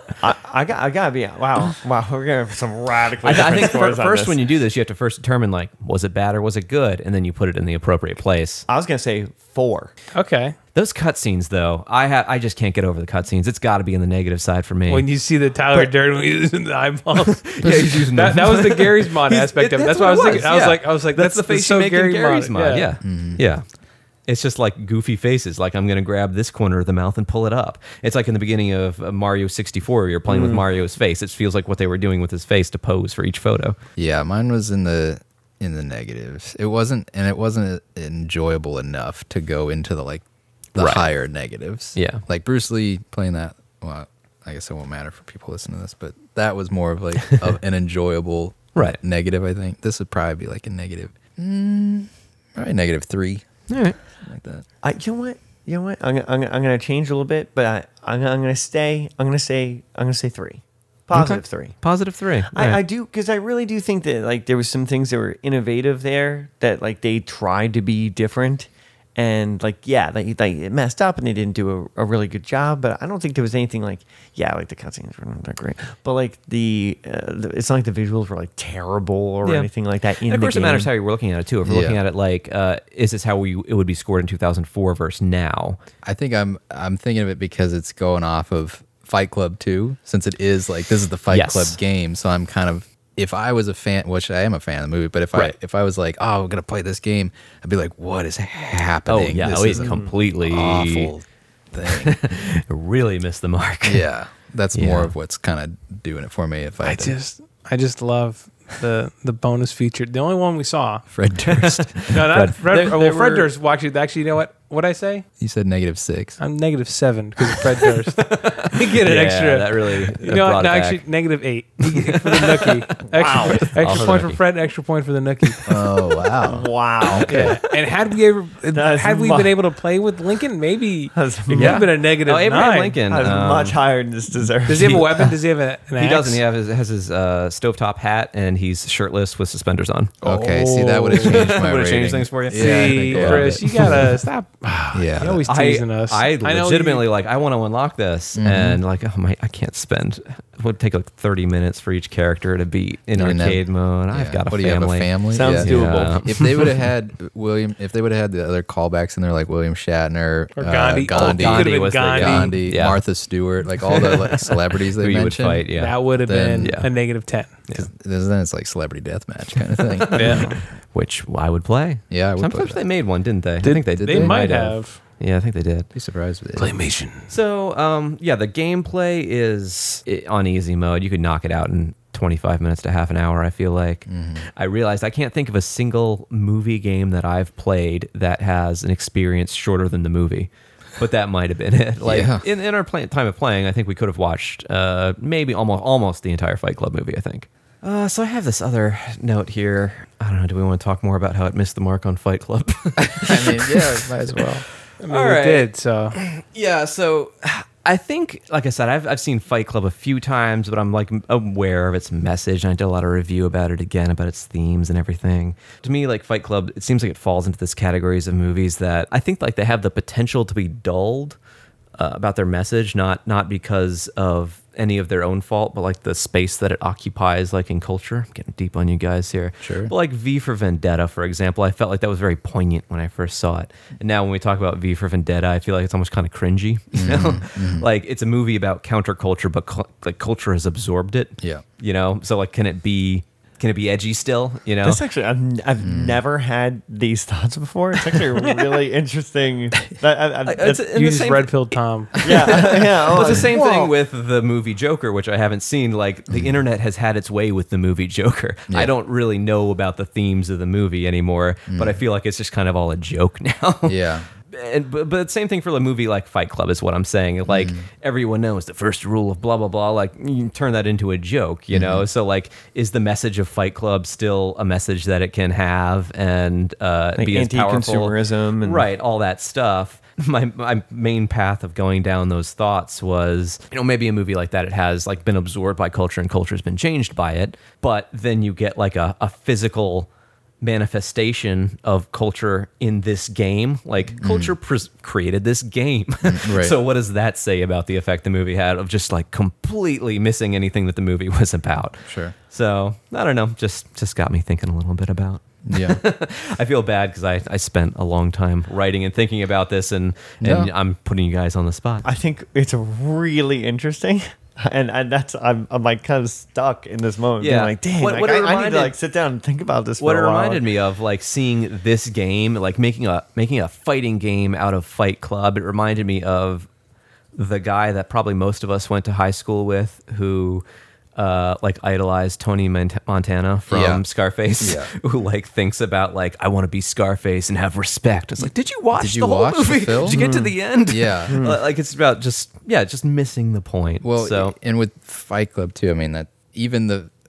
I, I got I gotta be wow wow we're gonna have some radically I, th- I think different fir- scores on first this. when you do this, you have to first determine like was it bad or was it good, and then you put it in the appropriate place. I was gonna say four okay. Those cutscenes, though, I ha- I just can't get over the cutscenes. It's got to be in the negative side for me. When you see the Tyler Durden using the eyeballs, yeah, he's using that, that was the Gary's mod He's- aspect it- of it. That's what I was it thinking. I was yeah. like, I was like, that's, the face so you make Gary in Gary's mod. mod. Yeah, Mm-hmm. yeah. It's just like goofy faces. Like I'm gonna grab this corner of the mouth and pull it up. It's like in the beginning of uh, Mario 64, where you're playing Mm. with Mario's face. It feels like what they were doing with his face to pose for each photo. Yeah, mine was in the in the negatives. It wasn't, and it wasn't enjoyable enough to go into the like the Right. higher negatives. Yeah. like Bruce Lee playing that. Well, I guess it won't matter for people listening to this, but that was more of like of an enjoyable Right. negative. I think this would probably be like a negative, Mm. probably negative three, All right. something like that. I, you know what? You know what? I'm, gonna- I'm, gonna- I'm going to change a little bit, but I, I'm, gonna- I'm going to stay. I'm going to say. I'm going to say three. Positive Okay. three. Positive three. I, Alright. I do because I really do think that like there was some things that were innovative there that like they tried to be different and like yeah they, they it messed up and they didn't do a, a really good job but I don't think there was anything like yeah like the cutscenes were not that great but like the, uh, the it's not like the visuals were like terrible or Yeah. anything like that in and of the course, game. it matters how you're looking at it too. If we're Yeah. looking at it like, uh, is this how we it would be scored in 2004 versus now? I think I'm I'm thinking of it because it's going off of Fight Club 2, since it is like this is the Fight Yes. Club game. So I'm kind of if I was a fan, which I am a fan of the movie, but if Right. I if I was like, oh, we're gonna play this game, I'd be like, what is happening? Oh yeah, this oh, is it an completely awful thing. really missed the mark. yeah, that's more Yeah. of what's kind of doing it for me. If I, I think. just I just love the the bonus feature. The only one we saw. Fred Durst, No, not Fred. Fred- there- well, there Fred were- Durst. Actually, actually, you know what? What I say? you said negative six. I'm negative seven because of Fred Durst. You get an Yeah, extra. that really- You that know, brought what? no, it back. actually, negative eight You get for the nookie. Extra, Wow. extra All for the point for nookie. Fred. Extra point for the nookie. Oh wow, wow. Yeah. And had we ever, That's had we mu- been able to play with Lincoln, maybe That's it could mu- have been a negative Oh, Abraham nine. Lincoln. I was um, much higher than this deserves Does he have a to be. weapon? Does he have a, He an axe? doesn't. He have his, has his uh, stovetop hat and he's shirtless with suspenders on. Okay, see that would have changed my Would've changed rating. things for you. Yeah, I See, think I would Chris, have. you gotta stop. Yeah, You're always I, teasing us. I know you- legitimately like. I want to unlock this, and like, oh my, I can't spend. It would take like thirty minutes for each character to be in You didn't have- arcade mode. I've Yeah. got a what, do family. you have a family? Sounds doable. if they would have had William, if they would have had the other callbacks in there, like William Shatner, Or uh, Gandhi. Oh, Gandhi, it could've been was the- Gandhi. Gandhi, Yeah. Martha Stewart, like all the like, celebrities they Who you would mentioned. fight, yeah. that would have Then- been yeah. a negative ten. 'Cause Then it's like celebrity death match kind of thing. Yeah, Which I would play. Yeah, I would play sometimes that. they made one, didn't they? I Did- think they did they, They might have. Yeah, I think they did. Be surprised with it. Claymation. So, um, yeah, the gameplay is i- on easy mode. You could knock it out in 25 minutes to half an hour, I feel like. I realized I can't think of a single movie game that I've played that has an experience shorter than the movie. But that might have been it. Like Yeah. in, in our play, time of playing, I think we could have watched uh, maybe almost almost the entire Fight Club movie. I think. Uh, so I have this other note here. I don't know. Do we want to talk more about how it missed the mark on Fight Club? I mean, yeah, might as well. I mean, All we right. did so. Yeah, so I think, like I said, I've, I've seen Fight Club a few times, but I'm like aware of its message, and I did a lot of review about it again, about its themes and everything. To me, like Fight Club, it seems like it falls into this categories of movies that I think like they have the potential to be dulled uh, about their message, not not because of any of their own fault, but like the space that it occupies, like in culture. I'm getting deep on you guys here. Sure. But like V for Vendetta, for example, I felt like that was very poignant when I first saw it. And now when we talk about V for Vendetta, I feel like it's almost kind of cringy. You know, like it's a movie about counterculture, but cul- like culture has absorbed it. Yeah. You know, so like, can it be? Can it be edgy still? You know, That's actually I've, I've Hmm. never had these thoughts before. It's actually really interesting. That, I, I, it's- that's, In You the just same- red pilled Tom. yeah, yeah. Well, oh, it's the same whoa. Hmm. thing with the movie Joker, which I haven't seen. Like the internet has had its way with the movie Joker. I don't really know about the themes of the movie anymore, Hmm. but I feel like it's just kind of all a joke now. Yeah. And, but, but same thing for a movie like Fight Club is what I'm saying. Like Hmm. everyone knows the first rule of blah blah blah. Like you turn that into a joke, you Hmm. know. So like, is the message of Fight Club still a message that it can have and uh, Like be as powerful? anti-consumerism and- right? all that stuff. My, my main path of going down those thoughts was, you know, maybe a movie like that, it has like been absorbed by culture and culture has been changed by it. But then you get like a, a physical manifestation of culture in this game. Like culture pres- created this game. Mm-hmm. right. so what does that say about the effect the movie had of just like completely missing anything that the movie was about? Sure. So I don't know. Just, just got me thinking a little bit about Yeah. I feel bad because I, I spent a long time writing and thinking about this, and, and No. I'm putting you guys on the spot. I think it's really interesting. And, and that's I'm, I'm like kind of stuck in this moment. Yeah. being like, dang, What- like, what it I, I need reminded- to like sit down and think about this. what for it a while. reminded me of, like seeing this game, like making a making a fighting game out of Fight Club. It reminded me of the guy that probably most of us went to high school with, who uh, like idolized Tony Mont- Montana from Yeah. Scarface, Yeah. who like thinks about like I want to be Scarface and have respect. It's like, did you watch Did you the whole watch the movie? film? Did you get to Mm. the end? Yeah. Mm. like it's about just yeah, just missing the point. Well, so and with Fight Club too. I mean that even the